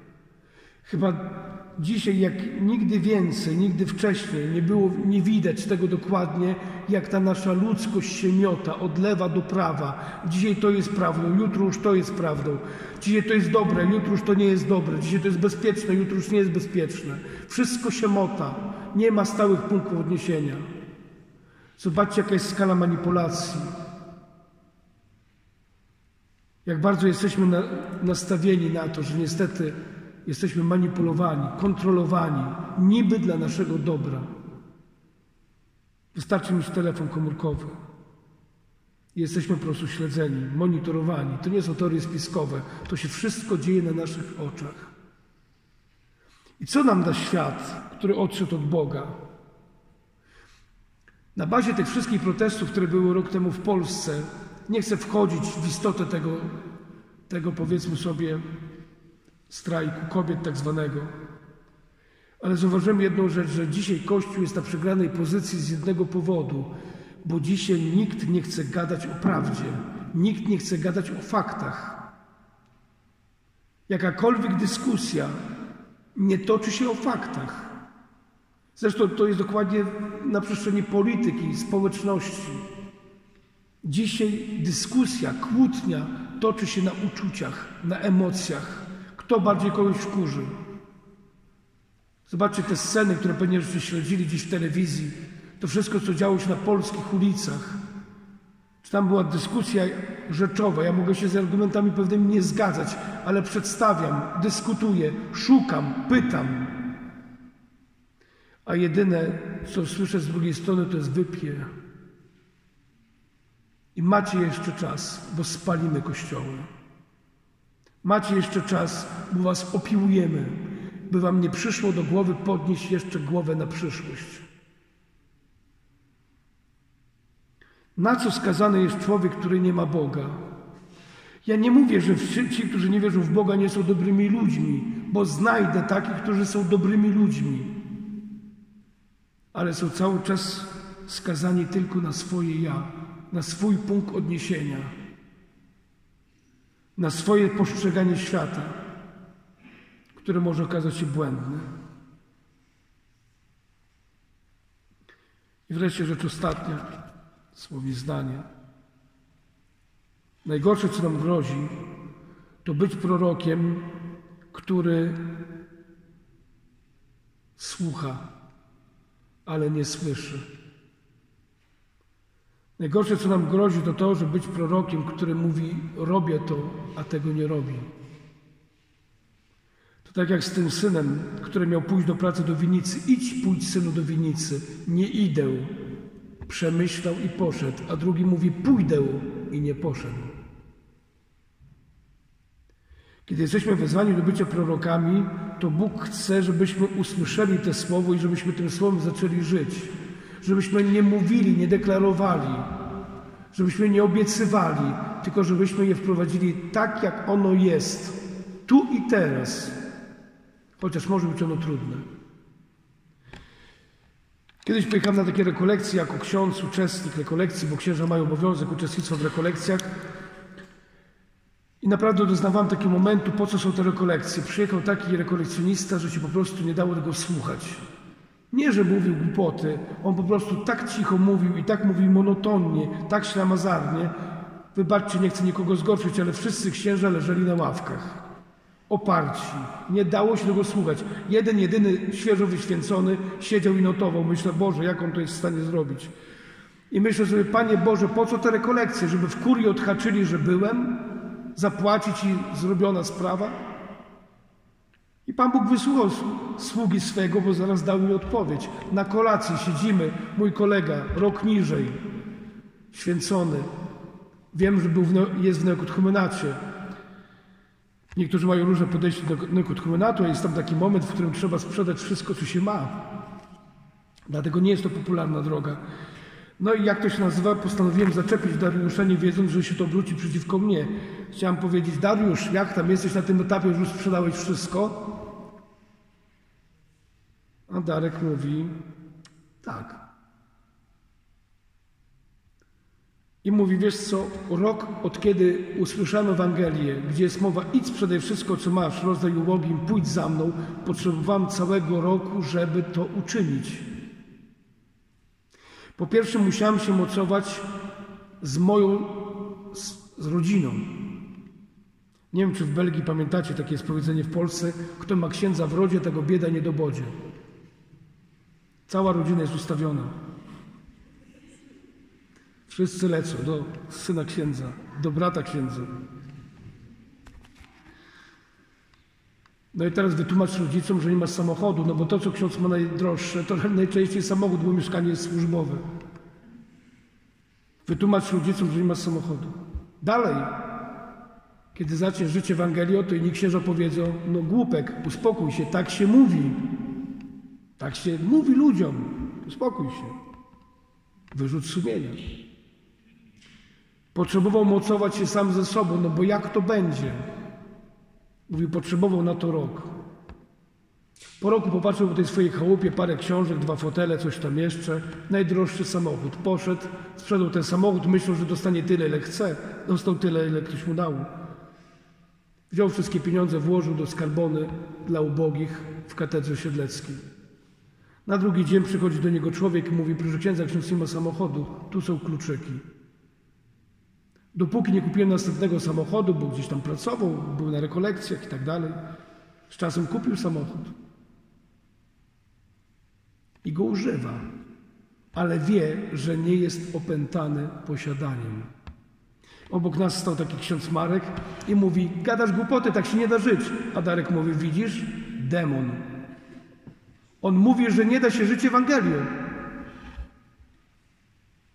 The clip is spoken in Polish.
Chyba dzisiaj, jak nigdy więcej, nigdy wcześniej nie było, nie widać tego dokładnie, jak ta nasza ludzkość się miota od lewa do prawa. Dzisiaj to jest prawdą, jutro już to jest prawdą. Dzisiaj to jest dobre, jutro już to nie jest dobre. Dzisiaj to jest bezpieczne, jutro już nie jest bezpieczne. Wszystko się mota. Nie ma stałych punktów odniesienia. Zobaczcie, jaka jest skala manipulacji. Jak bardzo jesteśmy na, nastawieni na to, że niestety jesteśmy manipulowani, kontrolowani, niby dla naszego dobra. Wystarczy mieć telefon komórkowy. Jesteśmy po prostu śledzeni, monitorowani. To nie są teorie spiskowe. To się wszystko dzieje na naszych oczach. I co nam da świat, który odszedł od Boga? Na bazie tych wszystkich protestów, które były rok temu w Polsce, nie chcę wchodzić w istotę tego, tego powiedzmy sobie, strajku kobiet tak zwanego. Ale zauważymy jedną rzecz, że dzisiaj Kościół jest na przegranej pozycji z jednego powodu, bo dzisiaj nikt nie chce gadać o prawdzie, nikt nie chce gadać o faktach. Jakakolwiek dyskusja nie toczy się o faktach. Zresztą to jest dokładnie na przestrzeni polityki, społeczności. Dzisiaj dyskusja, kłótnia toczy się na uczuciach, na emocjach. Kto bardziej kogoś wkurzy? Zobaczcie te sceny, które pewnie śledzili dziś w telewizji. To wszystko, co działo się na polskich ulicach. Czy tam była dyskusja rzeczowa? Ja mogę się z argumentami pewnymi nie zgadzać, ale przedstawiam, dyskutuję, szukam, pytam. A jedyne, co słyszę z drugiej strony, to jest wypie. I macie jeszcze czas, bo spalimy kościoły. Macie jeszcze czas, bo was opiłujemy, by wam nie przyszło do głowy podnieść jeszcze głowę na przyszłość. Na co skazany jest człowiek, który nie ma Boga? Ja nie mówię, że ci, którzy nie wierzą w Boga, nie są dobrymi ludźmi, bo znajdę takich, którzy są dobrymi ludźmi, ale są cały czas skazani tylko na swoje ja, na swój punkt odniesienia na swoje postrzeganie świata, które może okazać się błędne. I wreszcie rzecz ostatnia, słowi zdanie. Najgorsze, co nam grozi, to być prorokiem, który słucha, ale nie słyszy. Najgorsze, co nam grozi, to to, że być prorokiem, który mówi: Robię to, a tego nie robi. To tak jak z tym synem, który miał pójść do pracy do winnicy. Idź, pójdź synu do winnicy. Nie idę. Przemyślał i poszedł, a drugi mówi: Pójdę i nie poszedł. Kiedy jesteśmy wezwani do bycia prorokami, to Bóg chce, żebyśmy usłyszeli te słowo i żebyśmy tym słowem zaczęli żyć. Żebyśmy nie mówili, nie deklarowali, żebyśmy nie obiecywali, tylko żebyśmy je wprowadzili tak, jak ono jest, tu i teraz. Chociaż może być ono trudne. Kiedyś pojechałem na takie rekolekcje jako ksiądz, uczestnik rekolekcji, bo księża mają obowiązek uczestnictwa w rekolekcjach. I naprawdę doznawałem takiego momentu, po co są te rekolekcje. Przyjechał taki rekolekcjonista, że się po prostu nie dało tego słuchać. Nie, że mówił głupoty, on po prostu tak cicho mówił i tak mówił monotonnie, tak ślamazarnie. Wybaczcie, nie chcę nikogo zgorszyć, ale wszyscy księża leżeli na ławkach. Oparci. Nie dało się tego słuchać. Jeden, jedyny, świeżo wyświęcony siedział i notował. Myślę, Boże, jak on to jest w stanie zrobić? I myślę sobie, Panie Boże, po co te rekolekcje? Żeby w kurii odhaczyli, że byłem? Zapłacić i zrobiona sprawa? I Pan Bóg wysłuchał sługi swego, bo zaraz dał mi odpowiedź. Na kolacji siedzimy, mój kolega, rok niżej, święcony. Wiem, że był w, jest w neokotchumenacie. Niektórzy mają różne podejście do neokotchumenatu, a jest tam taki moment, w którym trzeba sprzedać wszystko, co się ma. Dlatego nie jest to popularna droga. No i jak to się nazywa, postanowiłem zaczepić Dariusza, nie wiedząc, że się to obróci przeciwko mnie. Chciałem powiedzieć, Dariusz, jak tam jesteś na tym etapie, już sprzedałeś wszystko? A Darek mówi, tak. I mówi, wiesz co, rok od kiedy usłyszałem Ewangelię, gdzie jest mowa, idź sprzedaj wszystko, co masz, rozdaj ubogim, pójdź za mną, potrzebowałem całego roku, żeby to uczynić. Po pierwsze musiałem się mocować z moją, z, z rodziną. Nie wiem, czy w Belgii pamiętacie takie jest powiedzenie w Polsce, kto ma księdza w rodzie, tego bieda nie dobodzie. Cała rodzina jest ustawiona. Wszyscy lecą do syna księdza, do brata księdza. No i teraz wytłumacz rodzicom, że nie masz samochodu, no bo to, co ksiądz ma najdroższe, to najczęściej samochód, bo mieszkanie jest służbowe. Wytłumacz rodzicom, że nie masz samochodu. Dalej, kiedy zaczniesz życie Ewangelią, to inni księża powiedzą, no głupek, uspokój się, tak się mówi. Tak się mówi ludziom, uspokój się. Wyrzut sumienia. Potrzebował mocować się sam ze sobą, no bo jak to będzie? Mówi, potrzebował na to rok. Po roku popatrzył po tej swojej chałupie, parę książek, dwa fotele, coś tam jeszcze. Najdroższy samochód. Poszedł, sprzedał ten samochód, myślał, że dostanie tyle, ile chce. Dostał tyle, ile ktoś mu dał. Wziął wszystkie pieniądze, włożył do skarbony dla ubogich w katedrze siedleckiej. Na drugi dzień przychodzi do niego człowiek i mówi, proszę księdza, ksiądz nie ma samochodu, tu są kluczyki. Dopóki nie kupiłem następnego samochodu, bo gdzieś tam pracował, był na rekolekcjach i tak dalej, z czasem kupił samochód. I go używa, ale wie, że nie jest opętany posiadaniem. Obok nas stał taki ksiądz Marek i mówi: Gadasz głupoty, tak się nie da żyć. A Darek mówi: Widzisz, demon. On mówi, że nie da się żyć Ewangelią.